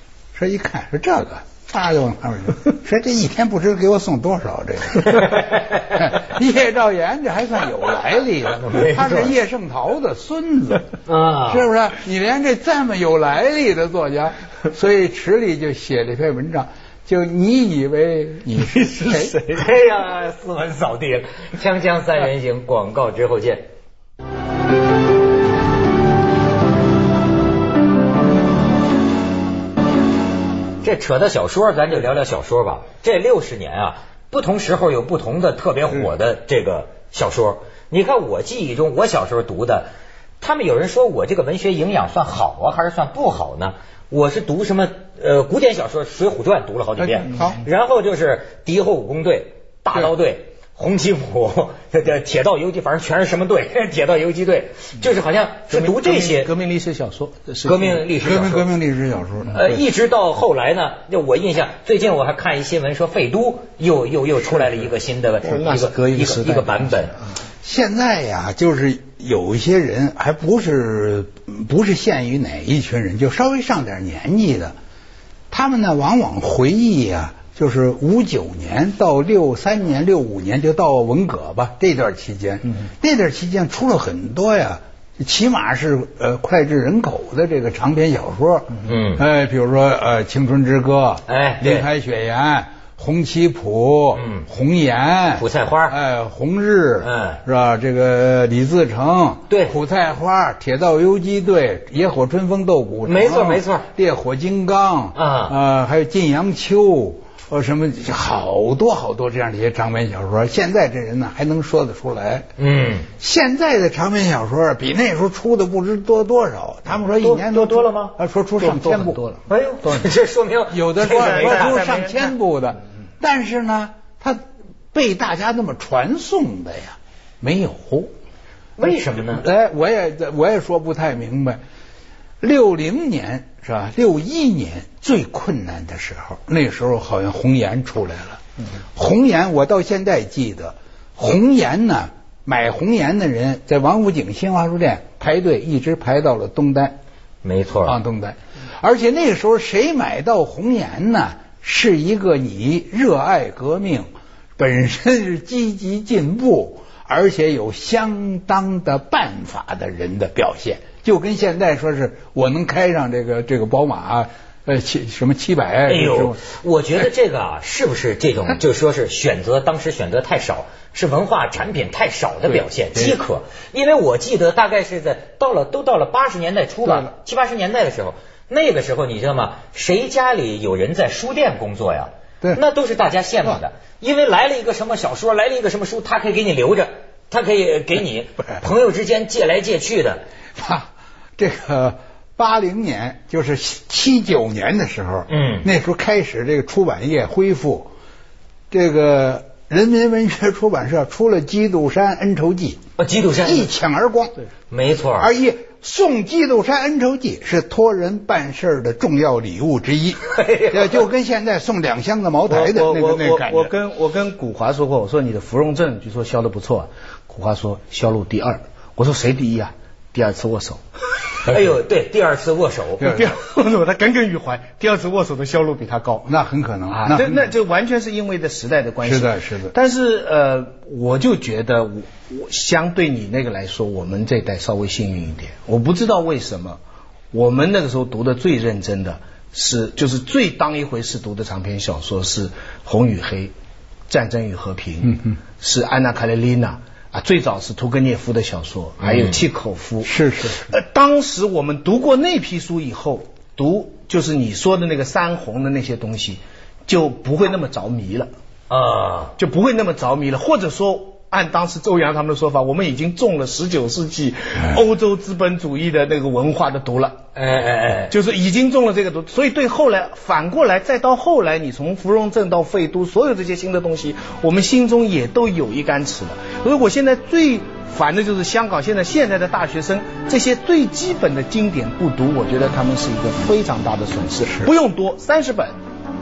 说一看说这个。啪就往旁 边扔，说这一天不知给我送多少这个。 叶兆言这还算有来历的没，错他是叶圣陶的孙子，啊是不是？你连这这么有来历的 作家，所以池里就写了一篇文章，就你以为你 是谁？哎呀，斯文扫地了！锵锵三人行，广告之后见。这扯到小说，咱就聊聊小说吧。这六十年啊，不同时候有不同的特别火的这个小说。你看我记忆中，我小时候读的，他们有人说我这个文学营养算好啊，还是算不好呢？我是读什么呃古典小说《水浒传》读了好几遍嗯，好然后就是敌后武工队、大刀队、红旗虎、 这这铁道游击，反正全是什么队， 铁道游击队，就是好像是读这些革命革命历史小说，呃是革命历史小革命说革命历史小说。呃，一直到后来呢，就我印象，最近我还看一新闻说，废都又又又出来了一个新的是一哦那是个隔一一个个时代啊一个版本，现在呀，就是有一些人还不是不是限于哪一群人，就稍微上点年纪的，他们呢往往回忆呀、就是五九年到六三年、六五年，就到文革吧这段期间，嗯那段期间出了很多呀，起码是呃脍炙人口的这个长篇小说，嗯哎，比如说呃《青春之歌》，哎对林海雪原》。红旗谱，嗯红岩，苦菜花哎，红日，嗯是吧？这个李自成，对苦菜花，铁道游击队，野火春风斗古城，没错没错烈火金啊刚，呃，还有晋阳秋，呃，什么好多好多这样的一些长篇小说，现在这人呢还能说得出来。嗯，现在的长篇小说比那时候出的不知多多少，他们说一多年多能多出了吗啊，说出多上千多部很多了哎呦，这说明有的这说 个没大说出没上千部的，但是呢，它被大家那么传颂的呀，没有。为什么呢？哎，我也我也说不太明白。六零年是吧？六一年最困难的时候，那时候好像红岩出来了。红岩，我到现在记得，红岩呢，买红岩的人在王府井新华书店排队一直排到了东单。没错啊，东单。而且那个时候谁买到红岩呢？是一个你热爱革命，本身是积极进步，而且有相当的办法的人的表现，就跟现在说是我能开上这个这个宝马，呃七什么七百，哎什呦么，我觉得这个哎啊，是不是这种就说是选择当时选择太少，是文化产品太少的表现，对饥渴。因为我记得大概是在到了都到了八十年代初对吧，七八十年代的时候，那个时候你知道吗？谁家里有人在书店工作呀？对那都是大家羡慕的，因为来了一个什么小说，来了一个什么书，他可以给你留着，他可以给你 不是朋友之间借来借去的。啊，这个八零年就是七九年的时候，嗯那时候开始这个出版业恢复，这个人民文学出版社出了《基督山恩仇记啊，基督》，山，一哎抢而光。没错，而一送《基督山恩仇记》是托人办事儿的重要礼物之一哎，呦这就跟现在送两箱子茅台的我那个我我那个感我我觉。跟我跟古华说过，我说你的芙蓉镇据说销的不错、啊，古华说销路第二，我说谁第一啊？第二次握手，哎呦，对，第二次握手，对第二次握手他耿耿于怀，第二次握手的销路比他高。那很可能，啊，那这很那就完全是因为的时代的关系。是的是的但是呃，我就觉得我我相对你那个来说，我们这一代稍微幸运一点。我不知道为什么，我们那个时候读的最认真的是，就是最当一回事读的长篇小说是《红与黑》《战争与和平》，嗯嗯是安娜·卡列尼娜啊，最早是屠格涅夫的小说，还嗯有契可夫。是是呃，当时我们读过那批书以后，读就是你说的那个三红的那些东西，就不会那么着迷了，啊，就不会那么着迷了，或者说。按当时周扬他们的说法，我们已经中了十九世纪哎欧洲资本主义的那个文化的毒了，哎哎哎，就是已经中了这个毒，所以对后来反过来再到后来，你从芙蓉镇到废都，所有这些新的东西，我们心中也都有一杆尺了。所以我现在最烦的就是香港现在现在的大学生，这些最基本的经典不读，我觉得他们是一个非常大的损失。不用多，三十本。